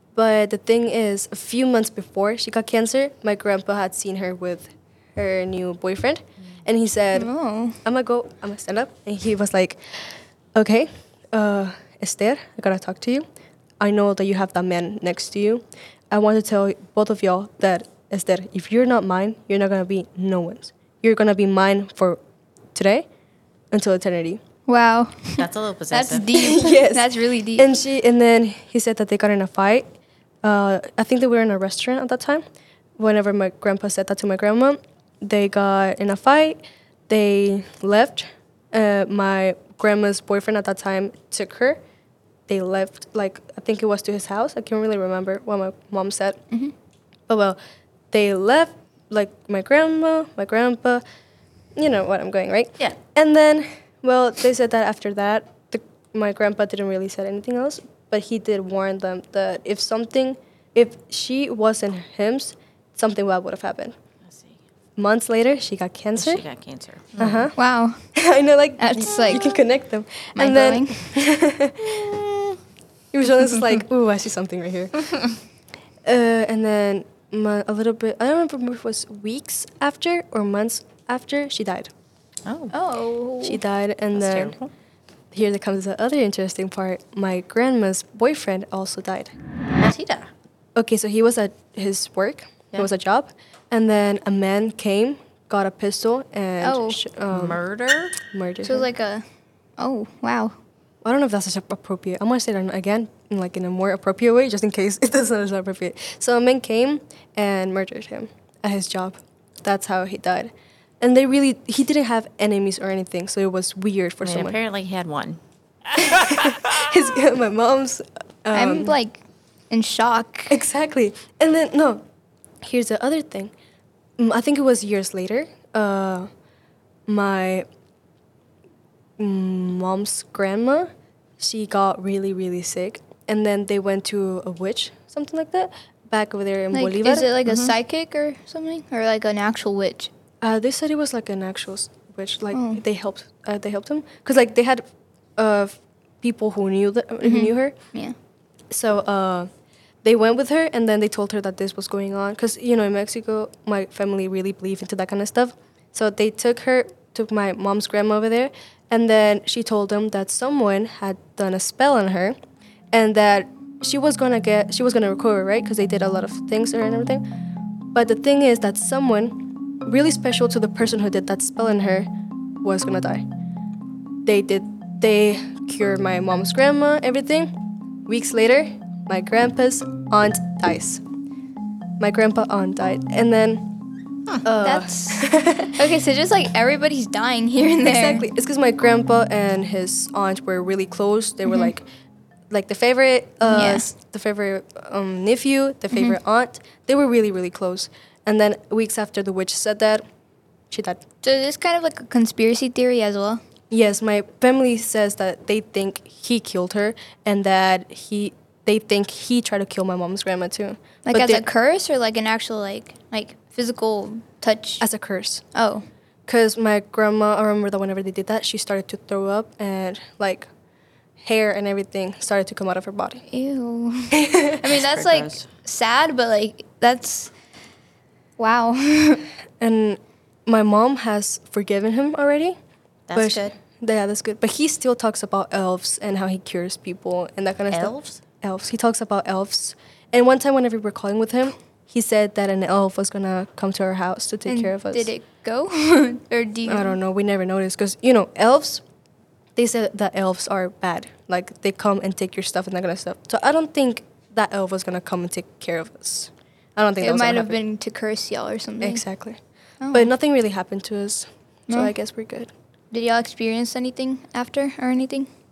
But the thing is, a few months before she got cancer, my grandpa had seen her with her new boyfriend, and he said, Oh. I'm gonna go, I'm gonna stand up. And he was like, Okay, uh, Esther, I gotta talk to you. I know that you have that man next to you. I want to tell both of y'all that, Esther, if you're not mine, you're not gonna be no one's. You're gonna be mine for today until eternity. Wow. That's a little That's possessive. deep. Yes. That's really deep. And she and then he said that they got in a fight. Uh, I think they were in a restaurant at that time. Whenever my grandpa said that to my grandma, they got in a fight. They left. Uh, my grandma's boyfriend at that time took her. They left. Like I think it was to his house. I can't really remember what my mom said. But well, they left. Like my grandma, my grandpa. You know what I'm going right. Yeah. And then, well, they said that after that, the, my grandpa didn't really said anything else, but he did warn them that if something, if she wasn't him's, something bad would have happened. I see. Months later, she got cancer. She got cancer. Uh huh. wow. I know, like That's, you like, can connect them. Mind And blowing. then it was always like, ooh, I see something right here. uh, and then my, a little bit, I don't remember if it was weeks after or months after she died. Oh. oh. She died, and That's then terrible. Here that comes the other interesting part. My grandma's boyfriend also died. How'd he die? Okay, so he was at his work. Yeah. It was a job, and then a man came, got a pistol, and Oh. sh- um, Murder? murdered. So it was her. like a. Oh wow. I don't know if that's ap- appropriate. I'm gonna say that again, in like in a more appropriate way, just in case it doesn't sound appropriate. So a man came and murdered him at his job. That's how he died. And they really, he didn't have enemies or anything, so it was weird for I mean, someone. apparently he had one. His, my mom's. Um, I'm like in shock. Exactly. And then no, here's the other thing. Mm, I think it was years later. Uh, my mom's grandma, she got really really sick, and then they went to a witch, something like that, back over there in Mm-hmm. Like, Bolivar. is it like a psychic or something, or like an actual witch? Uh, they said it was like an actual s- witch. Like Oh. they helped. Uh, they helped him because like they had uh, people who knew the, who Mm-hmm. knew her. Yeah. So uh, they went with her, and then they told her that this was going on. Cause you know, in Mexico, my family really believe into that kind of stuff. So they took her, took my mom's grandma over there, and then she told them that someone had done a spell on her, and that she was gonna get, she was gonna recover, right? Cause they did a lot of things to her and everything. But the thing is that someone really special to the person who did that spell on her was gonna die they did they cured my mom's grandma everything weeks later my grandpa's aunt dies my grandpa aunt died and then uh, That's okay. So just like everybody's dying here and there. exactly it's because my grandpa and his aunt were really close they were like like the favorite uh Mm-hmm. Yeah. Mm-hmm. s- the favorite um nephew the favorite aunt they were really really close and then weeks after the witch said that she died So this kind of like a conspiracy theory as well. Yes, my family says that they think he killed her and that he they think he tried to kill my mom's grandma too. Like But as they- a curse or like an actual like like physical touch. as a curse. oh. Cause my grandma, I remember that whenever they did that, she started to throw up and like hair and everything started to come out of her body. Ew. I mean that's like gross. sad, but like that's wow. And my mom has forgiven him already. That's but- good. Yeah, that's good. But he still talks about elves and how he cures people and that kind of stuff. Elves? elves. He talks about elves. And one time, whenever we were calling with him, he said that an elf was gonna come to our house to take And care of us. Did it go or do you? I don't know. We never noticed because you know elves. They said that elves are bad. Like they come and take your stuff and that kind of stuff. So I don't think that elf was gonna come and take care of us. I don't think that It was gonna might have happen. been to curse y'all or something. exactly. Oh. But nothing really happened to us, so No. I guess we're good. Did y'all experience anything after or anything?